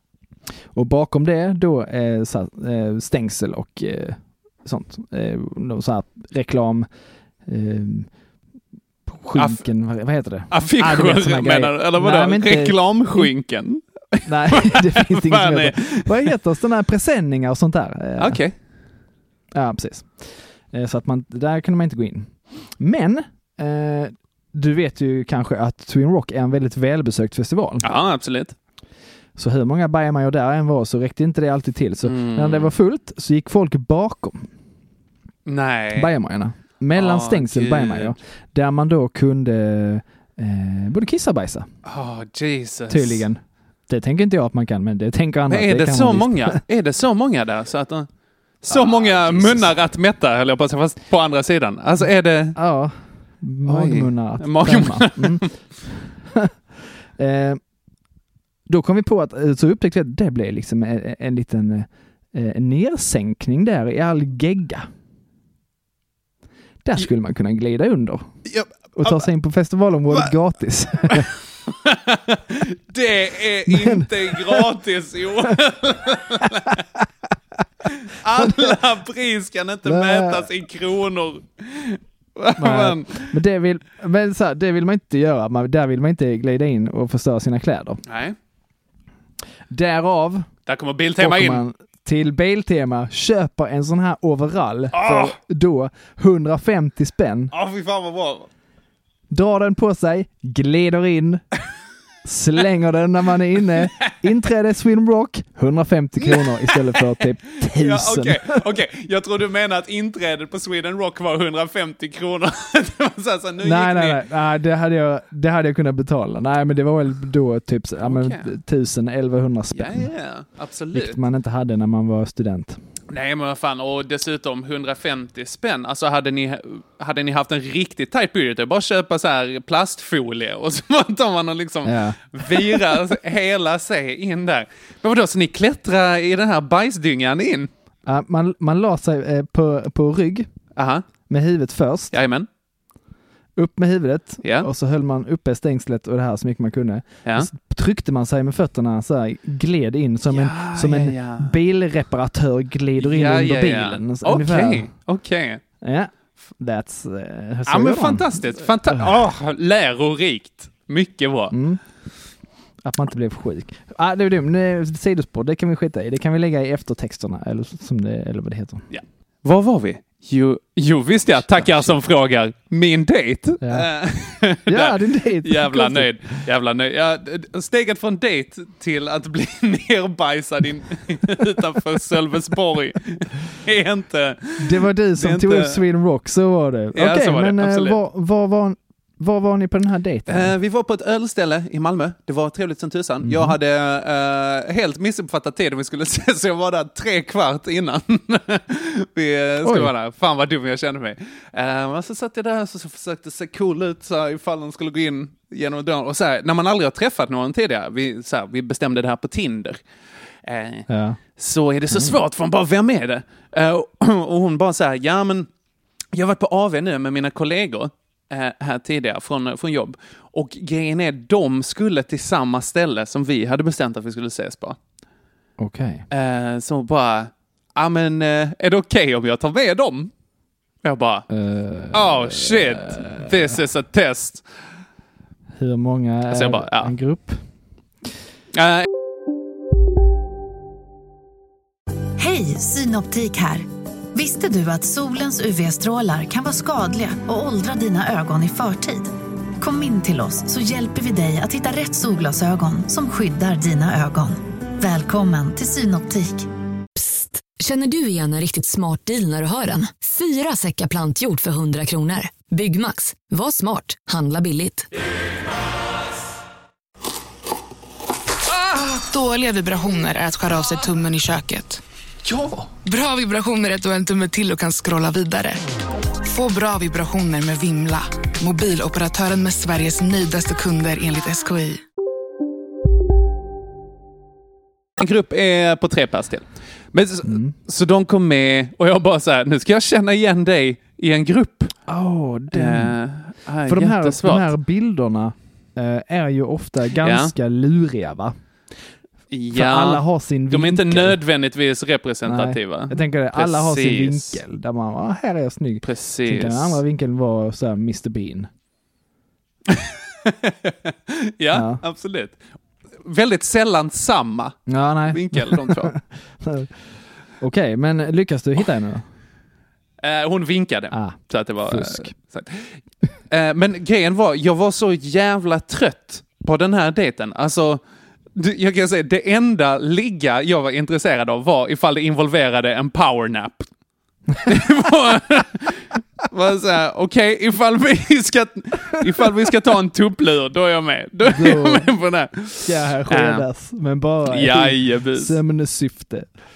Och bakom det då eh, så här, eh, stängsel och eh, sånt. Eh, någon så här reklam... Eh, skynken, vad vad heter det? Ah, det vet Affischer såna menar du? grejer. Eller vadå? Nej, men inte- Reklamskynken? Nej, det finns inget som Fan, heter. Vad heter sådana här presenningar och sånt där? Eh, Okej. Ja, precis. Eh, Så att man, där kunde man inte gå in. Men, eh, du vet ju kanske att Twin Rock är en väldigt välbesökt festival. Ja, absolut. Så hur många bajamajor där än var så räckte inte det alltid till. Så Mm. när det var fullt så gick folk bakom Nej. bajamajorna. Mellan Eh. Ah, stängsel gud. bajamajor. Där man då kunde eh, både kissa och bajsa, Oh, Jesus. tydligen. Det tänker inte jag att man kan, men det tänker andra. Men att är det, kan så man visst. många? Är det så många där? Så, att, eh, så många munnar att mätta, höll jag på att säga, fast på andra sidan. Alltså är det... Ja, magmunnar att Magmunnar. tömma. Mm. eh, då kom vi på att, eh, så upptäckte vi att det blev liksom en, en liten eh, nedsänkning där i all gegga. Där skulle man kunna glida under Ja, ah, och ta sig in på festivalområdet gratis. det är inte gratis, jo. Alla pris kan inte Nej. mätas i kronor. Men, men, det, vill, men så här, det vill man inte göra, man, där vill man inte glida in och förstöra sina kläder. Nej, Därav där kommer Biltema in. åker man till Biltema, köper en sån här overall Ah! för då 150 spänn. Ja, fy fan vad bra. Drar den på sig, glider in, slänger den när man är inne. Inträde Sweden Rock, 150 kronor istället för typ 1000. Ja, Okej, okej. jag tror du menar att inträdet på Sweden Rock var 150 kronor. Det var så här, så här, nu Nej, gick nej, ni. nej, nej det, hade jag, det hade jag kunnat betala. Nej, men det var väl då typ så- ja, men, Okej. 1000, 1100 spänn. Ja, ja, absolut. Vilket man inte hade när man var student. Nej, men vad fan. Och dessutom 150 spänn. Alltså, hade ni, hade ni haft en riktigt tight budget, det är bara att köpa så här plastfolie och så tar man och liksom Ja. virar hela sig in där. Men vadå, så ni klättrar i den här bajsdyngan in? Ja, Ah, man, man la sig eh, på, på rygg Aha, med huvudet först. jajamän. upp med huvudet Ja. och så höll man uppe stängslet och det här så mycket man kunde. Ja. Så tryckte man sig med fötterna så här, gled in som Ja, en, som ja, en ja. bilreparatör glider in Ja, under ja, ja. bilen. så Okej, ungefär. okej. Ja, that's... Uh, Ja, men fantastiskt. Fanta Åh, lärorikt. Mycket bra. Att man inte blev sjuk. Ah, det är dumt, Nu, sidospår, det kan vi skita i. Det kan vi lägga i eftertexterna eller, som det, eller vad det heter. Var var vi? Jo, jo visst ja, tackar som frågar. Min dejt. Ja. Eh, Ja, där. det är det. Jävla Konstigt. nöjd. Jävla nöjd. Ja, d- d- steget från dejt till att bli nerbajsad in, utanför Sölvesborg är inte... Det var du som Det är tog inte- upp Sweden Rock, så var det. Okej, så var det, men eh, absolut. var, var, var, var var ni på den här dejten? Eh, vi var på ett ölställe i Malmö. Det var trevligt som tusan. Jag hade eh, helt missuppfattat tiden vi skulle ses, så jag var där tre kvart innan vi eh, Oj. skulle vara där. Fan vad dum jag kände mig. Eh, och så satt jag där och så, så försökte se cool ut så här, ifall de skulle gå in genom dörren. Och så här, när man aldrig har träffat någon tidigare, vi, så här, vi bestämde det här på Tinder. Eh, Ja. Mm. så är det så svårt för hon bara, vem är det? Eh, och hon bara så här, ja men jag har varit på AV nu med mina kollegor eh, här tidigare från, från jobb. Och grejen är, de skulle till samma ställe som vi hade bestämt att vi skulle ses på. Okej. Eh, så hon bara, ja men eh, är det okej om jag tar med dem? Jag bara, Eh. oh shit, this is a test. Hur många är Alltså jag bara, ja. en grupp? Eh, Hej, Synoptik här. Visste du att solens UV-strålar kan vara skadliga och åldra dina ögon i förtid? Kom in till oss så hjälper vi dig att hitta rätt solglasögon som skyddar dina ögon. Välkommen till Synoptik. Känner du igen en riktigt smart deal när du hör den? Fyra säckar plantjord för 100 kronor. Byggmax. Var smart. Handla billigt. Ah, Dåliga vibrationer är att skära av sig tummen i köket. Ja! Bra vibrationer är att du har en tumme till och kan scrolla vidare. Få bra vibrationer med Vimla. Mobiloperatören med Sveriges nöjdaste kunder enligt SKI. En grupp är på tre pers till. Men, så, Mm. så de kom med och jag bara så här, nu ska jag känna igen dig i en grupp. Oh, den. Eh, För de här, jättesvårt. de här bilderna eh, är ju ofta ganska luriga va? För ja, alla har sin vinkel. de är inte nödvändigtvis Nej, representativa. Jag tänker det, alla har sin Precis. vinkel. Där man, ah, här är jag snygg. Sen Precis. kan den andra vinkeln vara så här Mr Bean. ja, absolut. väldigt sällan samma Ja, nej. vinkel de två. Okej, men lyckas du hitta henne då? Eh, hon vinkade. Ah. så att det var... fusk. Eh, så- eh, men grejen var, jag var så jävla trött på den här dejten. Alltså, du, jag kan säga det enda ligga jag var intresserad av var ifall det involverade en powernap. Det var, var så här, okej, ifall, vi ska, ifall vi ska ta en tupplur, då är jag med. Då är jag med på den här. Ska här skedas, men bara i Ah. Jajebus. sömnsyfte.